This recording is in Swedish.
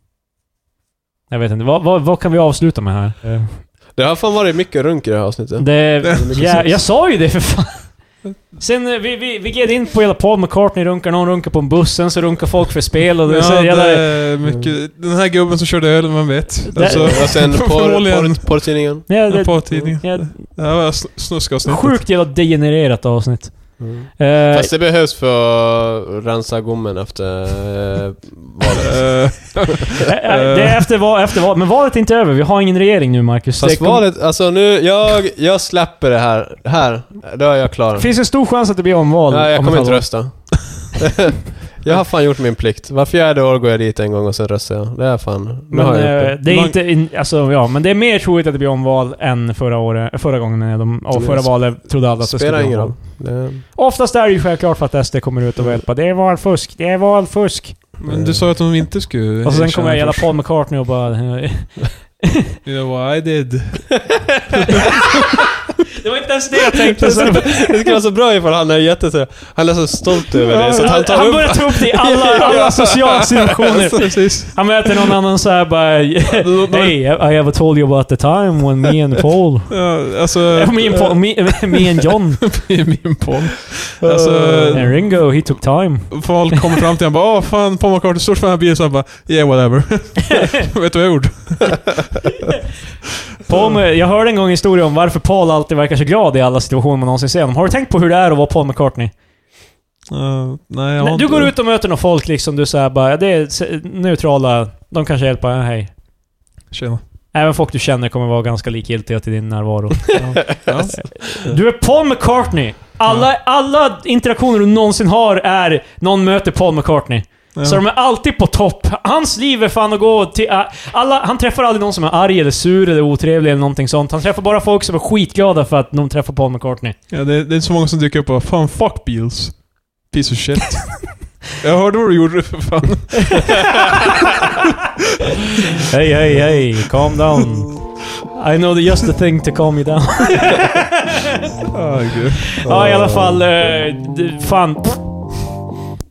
jag vet inte. Vad, vad, vad kan vi avsluta med här? Eh, Det har fan varit mycket runk i det här avsnittet. Det, Det är mycket ja, sex. jag sa ju det för fan. Sen eh, vi, vi, vi gled in på hela Paul McCartney runkar, någon runkar på en buss, sen så runkar folk för spel och det, så Ja, det jävla, är mycket, den här gubben som körde öl, man vet. Det- Alltså, Och sen porr- förmodligen porr- porrtidningen. ja, en det, porrtidning. ja, Det här var sn- snuskavsnittet. Sjukt jävla degenererat avsnitt. Mm. Eh, Fast det behövs för att rensa gommen efter eh, valet. Eh, eh, eh, det är efter, val, efter val, men valet är inte över. Vi har ingen regering nu, Marcus. Fast Det kom- valet, alltså nu, jag, jag släpper det här. Här, då är jag klar. Det finns en stor chans att det blir omval. Nej, jag om kommer ett inte halvår. rösta. jag har fan gjort min plikt. Var fjärde år går jag dit en gång och sen röstar jag. Det är fan... Nu Men har jag eh, gjort det är Man- inte... In, alltså, ja, men det är mer troligt att det blir omval än förra, året, förra gången. När de, och Det förra sp- valet trodde alla det. att det Spelar skulle bli ingen omval. roll. Det... Oftast är det ju självklart för att SD kommer ut och hjälpa. Det är valfusk, det är valfusk. Men du sa ju att de inte skulle Och så sen erkänna kommer jag gälla först. Paul McCartney och bara... eh. You know what I did? det var inte ens det jag Det skulle, det skulle vara så bra ifall han är jätte... så- Han är så stolt över det så att han tar upp... börjar ta upp det i alla, alla sociala situationer. Precis. Han möter någon annan såhär bara... Hey, I have told you about the time when me and Paul... Ja, alltså... Eh, me, and Paul me, me and John I min podd. Alltså- and Ringo, he took time. Folk kommer fram till honom och bara Åh fan, Paul McCartney, stort fan av bilen. Så han bara Yeah whatever. Vet du vad jag gjorde? Paul, jag hörde en gång en historia om varför Paul alltid verkar så glad i alla situationer man någonsin ser honom. Har du tänkt på hur det är att vara Paul McCartney? Eh, nej, jag har Nej, du inte- går ut och möter några folk liksom, du säger bara, ja, det är se- neutrala, de kanske hjälper, ja, hej. Tjena. Även folk du känner kommer vara ganska likgiltiga till din närvaro. Ja. Ja. Du är Paul McCartney! Alla, alla interaktioner du någonsin har är någon möter Paul McCartney. Ja. Så de är alltid på topp. Hans liv är fan att gå till... äh, Alla, han träffar aldrig någon som är arg eller sur eller otrevlig eller någonting sånt. Han träffar bara folk som är skitglada för att de träffar Paul McCartney. Ja, det, det är inte så många som dyker upp och bara Fan fuck Beatles. Piece of shit. Jag hörde vad du gjorde för fan. Hey, hey, hey, calm down. I know the just the thing to calm you down. Ah, gud. ja, i alla fall. eh, d- fan, pff,